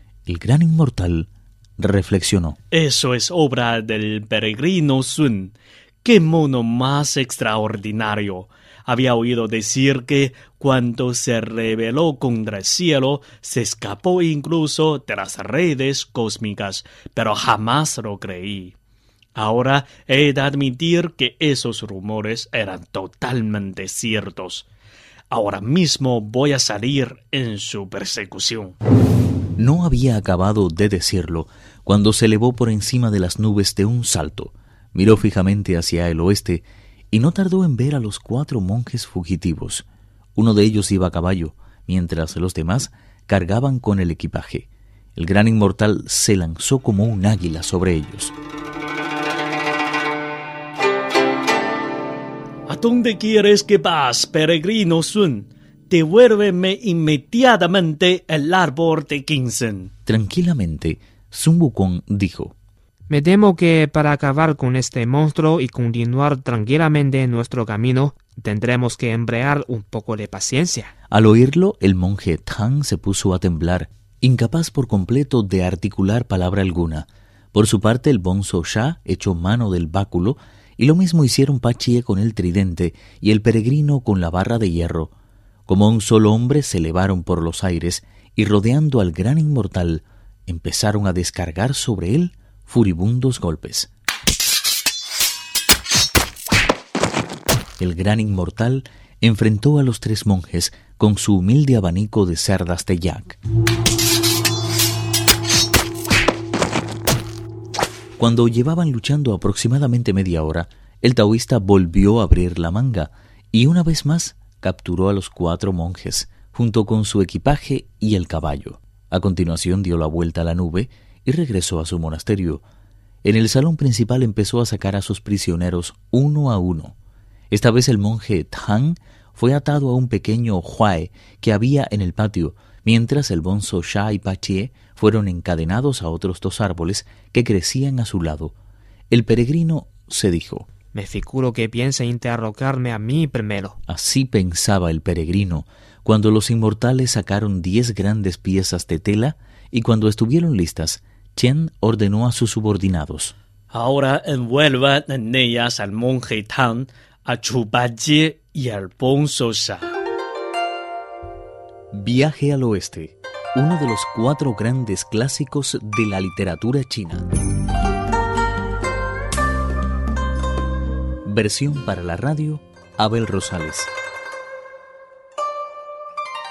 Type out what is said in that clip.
El gran inmortal reflexionó. Eso es obra del peregrino Sun. ¡Qué mono más extraordinario! Había oído decir que cuando se rebeló contra el cielo, se escapó incluso de las redes cósmicas, pero jamás lo creí. Ahora he de admitir que esos rumores eran totalmente ciertos. Ahora mismo voy a salir en su persecución. No había acabado de decirlo cuando se elevó por encima de las nubes de un salto, miró fijamente hacia el oeste y no tardó en ver a los cuatro monjes fugitivos. Uno de ellos iba a caballo, mientras los demás cargaban con el equipaje. El gran inmortal se lanzó como un águila sobre ellos. ¿A dónde quieres que vas, peregrino Sun? Devuélveme inmediatamente el árbol de Kinsen. Tranquilamente, Sun Wukong dijo, Me temo que para acabar con este monstruo y continuar tranquilamente en nuestro camino, tendremos que emplear un poco de paciencia. Al oírlo, el monje Tang se puso a temblar, incapaz por completo de articular palabra alguna. Por su parte, el bonzo Sha echó mano del báculo y lo mismo hicieron Pachie con el tridente y el peregrino con la barra de hierro. Como un solo hombre se elevaron por los aires y rodeando al gran inmortal, empezaron a descargar sobre él furibundos golpes. El gran inmortal enfrentó a los tres monjes con su humilde abanico de cerdas de yak. Cuando llevaban luchando aproximadamente media hora, el taoísta volvió a abrir la manga y una vez más capturó a los cuatro monjes, junto con su equipaje y el caballo. A continuación dio la vuelta a la nube y regresó a su monasterio. En el salón principal empezó a sacar a sus prisioneros uno a uno. Esta vez el monje Tang fue atado a un pequeño huae que había en el patio, mientras el bonzo Sha y Pachie fueron encadenados a otros dos árboles que crecían a su lado. El peregrino se dijo Me figuro que piensa interrogarme a mí primero. Así pensaba el peregrino cuando los inmortales sacaron diez grandes piezas de tela y cuando estuvieron listas, Chen ordenó a sus subordinados Ahora envuelvan en ellas al monje Tang, a Chupaye y al Bonzo Sha. Viaje al oeste uno de los cuatro grandes clásicos de la literatura china. Versión para la radio, Abel Rosales.